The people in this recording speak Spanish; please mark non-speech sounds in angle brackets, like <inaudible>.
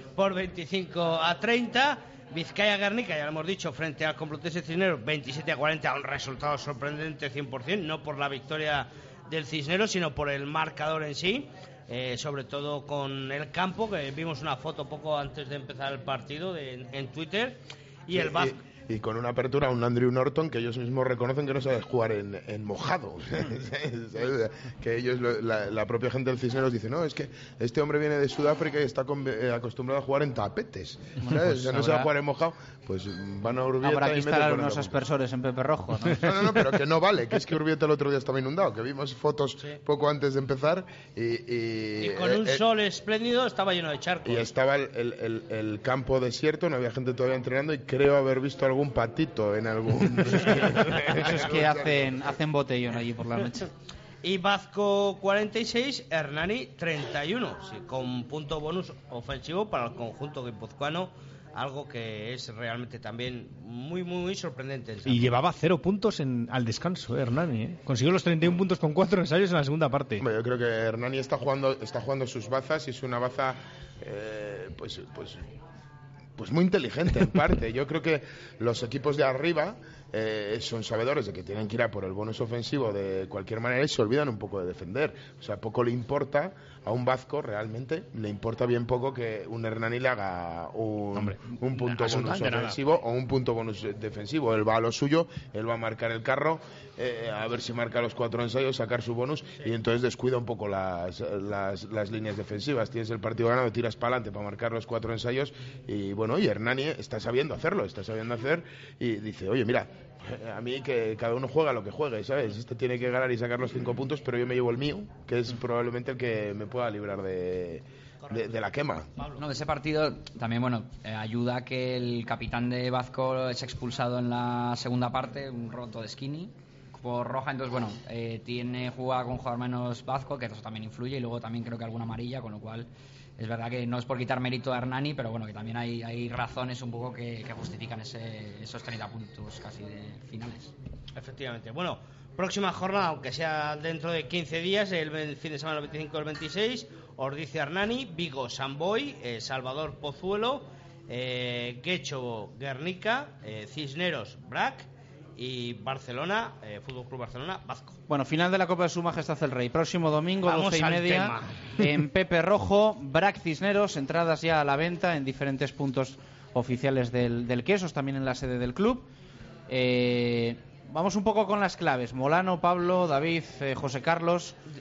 por 25 a 30. Vizcaya Guernica, ya lo hemos dicho, frente al Complutense Cisneros, 27 a 40, un resultado sorprendente 100%, no por la victoria del Cisneros, sino por el marcador en sí, eh, sobre todo con el campo, que vimos una foto poco antes de empezar el partido en Twitter, y el Vasco y con una apertura a un Andrew Norton que ellos mismos reconocen que no sabe jugar en, en mojado. <laughs> que ellos, la, propia gente del Cisneros dice, no, es que este hombre viene de Sudáfrica y está eh, acostumbrado a jugar en tapetes. Pues no sabe jugar en mojado, pues van a Urbieta Habrá que instalar unos aspersores en Pepe Rojo, <laughs> ¿no? ¿no? pero que no vale, que es que Urbieta el otro día estaba inundado, que vimos fotos poco antes de empezar y... Y, con un eh, eh, sol espléndido estaba lleno de charcos. Y estaba el, el, el, campo desierto, no había gente todavía entrenando y creo haber visto algún patito en algún... <laughs> Esos que hacen, hacen botellón allí por la noche. <laughs> Y Vasco 46, Hernani 31, con punto bonus ofensivo para el conjunto guipuzcoano, algo que es realmente también muy, muy, muy sorprendente. Y llevaba cero puntos en, al descanso, eh, Hernani. Eh. Consiguió los 31 puntos con cuatro ensayos en la segunda parte. yo creo que Hernani está jugando, está jugando sus bazas y es una baza, eh, pues, pues pues muy inteligente en parte. Yo creo que los equipos de arriba eh, son sabedores de que tienen que ir a por el bonus ofensivo de cualquier manera y se olvidan un poco de defender. O sea, poco le importa a un Vasco realmente, le importa bien poco que un Hernani le haga un, un punto bonus ofensivo o un punto bonus defensivo. Él va a lo suyo, él va a marcar el carro, eh, a ver si marca los cuatro ensayos, sacar su bonus y entonces descuida un poco las, las, las líneas defensivas. Tienes el partido ganado, tiras para adelante para marcar los cuatro ensayos y bueno, y Hernani está sabiendo hacerlo, está sabiendo hacer y dice, oye, mira, a mí que cada uno juega lo que juegue, ¿sabes? Este tiene que ganar y sacar los cinco puntos, pero yo me llevo el mío, que es probablemente el que me pueda librar de, de, la quema. No, ese partido también, bueno, eh, ayuda a que el capitán de Vasco es expulsado en la segunda parte, un roto de skinny por roja, entonces bueno, eh, tiene juega con jugador menos Vasco, que eso también influye, y luego también creo que alguna amarilla, con lo cual es verdad que no es por quitar mérito a Hernani, pero bueno, que también hay, razones un poco que, justifican ese, esos 30 puntos casi de finales. Efectivamente. Bueno, próxima jornada, aunque sea dentro de 15 días, el fin de semana del 25 al 26, Ordice Hernani, Vigo Samboy, eh, Salvador Pozuelo, eh, Guernica, eh, Cisneros Brac y Barcelona, eh, Fútbol Club Barcelona, Vasco. Bueno, final de la Copa de Su Majestad el Rey. Próximo domingo, doce y media, en <laughs> Pepe Rojo, Brac Cisneros, entradas ya a la venta en diferentes puntos oficiales del, del Quesos, también en la sede del club. Eh, vamos un poco con las claves. Molano, Pablo, David, eh, José Carlos.